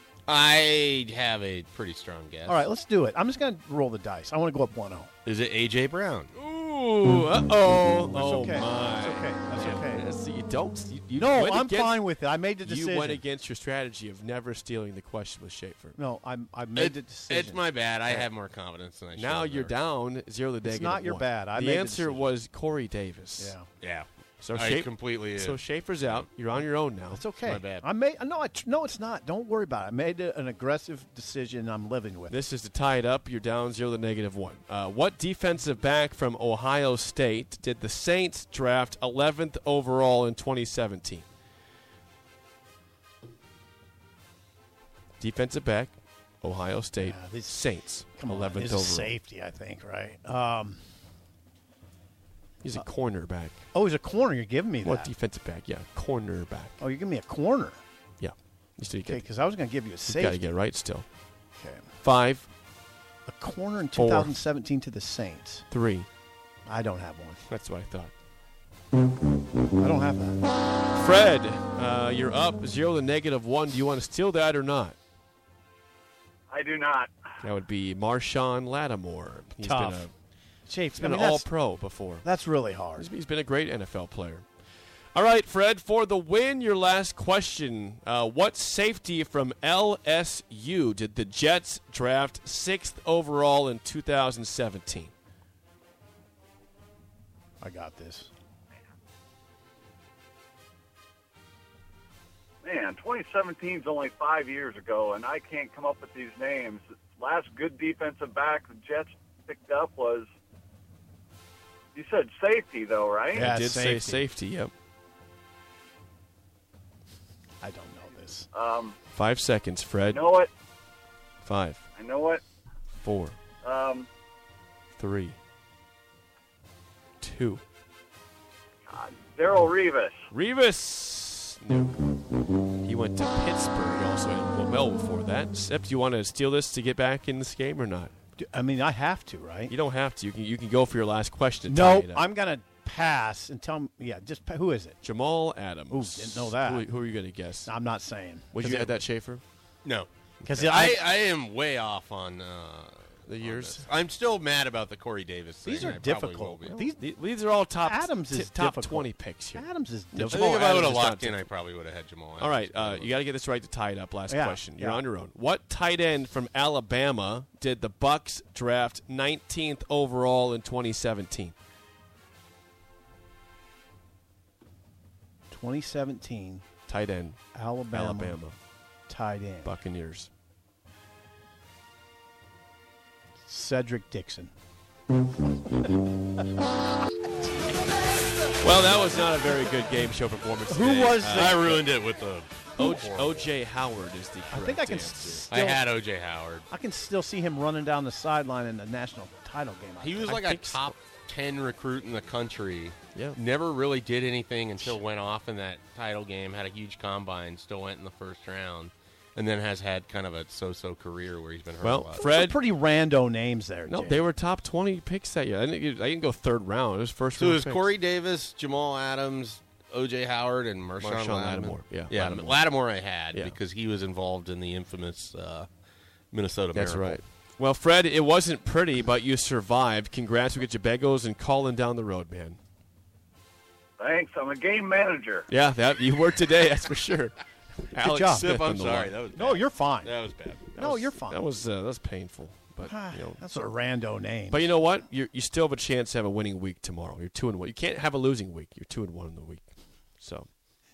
I have a pretty strong guess. All right, let's do it. I'm just gonna roll the dice. I want to go up oh. 1-0. Is it AJ Brown? Ooh, uh oh. Oh, Mm. okay. my. That's okay. That's Yeah, okay. that's- you don't. You, you No, went I'm against- fine with it. I made the decision. You went against your strategy of never stealing the question with Schaefer. No, I'm, I made It- the decision. It's my bad. I have more confidence than I should. Now have you're there. down zero to negative. not your one. bad. I the made the answer decision. was Corey Davis. Yeah, Yeah. So I Schaefer- completely. So Schaefer's out. You're on your own now. it's okay. my bad. I made. No, I, no, it's not. Don't worry about it. I made a, an aggressive decision. and I'm living with. it. This is to tie it up. You're down zero to negative one. Uh, what defensive back from Ohio State did the Saints draft 11th overall in 2017? Defensive back, Ohio State Yeah, these- Saints. Come on, 11th this overall. is safety. I think right. Um, He's a uh, cornerback. oh, he's a corner. You're giving me that. What defensive back? Yeah, cornerback. oh, you're giving me a corner. Yeah, you still Okay, get. because I was going to give you a You gotta safety. get it right still. okay, Five, a corner in Four. 2017 to the Saints. three. I don't have one. That's what I thought. I don't have that. Fred, uh, you're up zero to negative one. Do you want to steal that or not? I do not. That would be Marshawn Lattimore. He's Tough. been, a, Schaefer. he's been I mean, an all that's, pro before. that's really He's- hard. he's been a great NFL player. All right, Fred, for the win, your last question. Uh, what safety from LSU did the Jets draft sixth overall in 2017? I got this. Man, 2017 is only five years ago, and I can't come up with these names. Last good defensive back the Jets picked up was. You said safety, though, right? Yeah, I did say safety. safety, yep. I don't know this. Um, Five seconds, I Fred. know it. Five, I know it. four, Um, three, two. Uh, Daryl Revis. Revis. No. He went to Pittsburgh also and well before that. Sep, do you want to steal this to get back in this game or not? Do- I mean, I have to, right? You don't have to. You can you can go for your last question. to tie No, it up. I'm gonna pass and tell. 'em- Yeah, just pa- who is it? Jamal Adams. Ooh, didn't know that. Who, who are you going to guess? I'm not saying. Would you add that Schaefer? No. Because I, I am way off on uh, The on years? this. I'm still mad about the Corey Davis thing. These are I probably difficult. will be. These- The- These are all top Adams t- is top difficult. twenty picks here. Adams is I difficult. think if I Adams would have is not locked in, I difficult. probably would have had Jamal. All right, Adams. uh, you got to get this right to tie it up. Last Yeah, question. You're yeah. on your own. What tight end from Alabama did the Bucks draft 19th overall in 2017? 2017 Tight end, Alabama, Alabama, tied in Buccaneers. Cedric Dixon. Well, that was not a very good game show performance. Who today. was Uh, I ruined it with the. O- OJ Howard is the correct I think I can answer. I still- had OJ Howard. I can still see him running down the sideline in the national title game. I He was think. like a think so. top ten recruit in the country. Yeah. Never really did anything until went off in that title game. Had a huge combine. Still went in the first round, and then has had kind of a so-so career where he's been hurt a Well, lot. Those are Fred. pretty rando names there. No, Jay. they were top 20 picks that year. I didn't, I didn't go third round. It was first so it round. was picks. Corey Davis, Jamal Adams, OJ Howard, and Marshawn, Marshawn Lattimore. Lattimore. Yeah, yeah, Lattimore. Lattimore. I had Yeah. because he was involved in the infamous uh, Minnesota. That's Miracle. right. Well, Fred, it wasn't pretty, but you survived. Congrats. We get your bagels and calling down the road, man. Thanks. I'm a game manager. Yeah, that you were today, that's for sure. Alex job. Smith Sip, I'm on the sorry. line. That was bad. No, you're fine. that was bad. no, you're fine. That was uh, that was painful, but Ah, you know. that's a rando name. But you know what? You you still have a chance to have a winning week tomorrow. You're two and one. You can't have a losing week. You're two and one in the week. So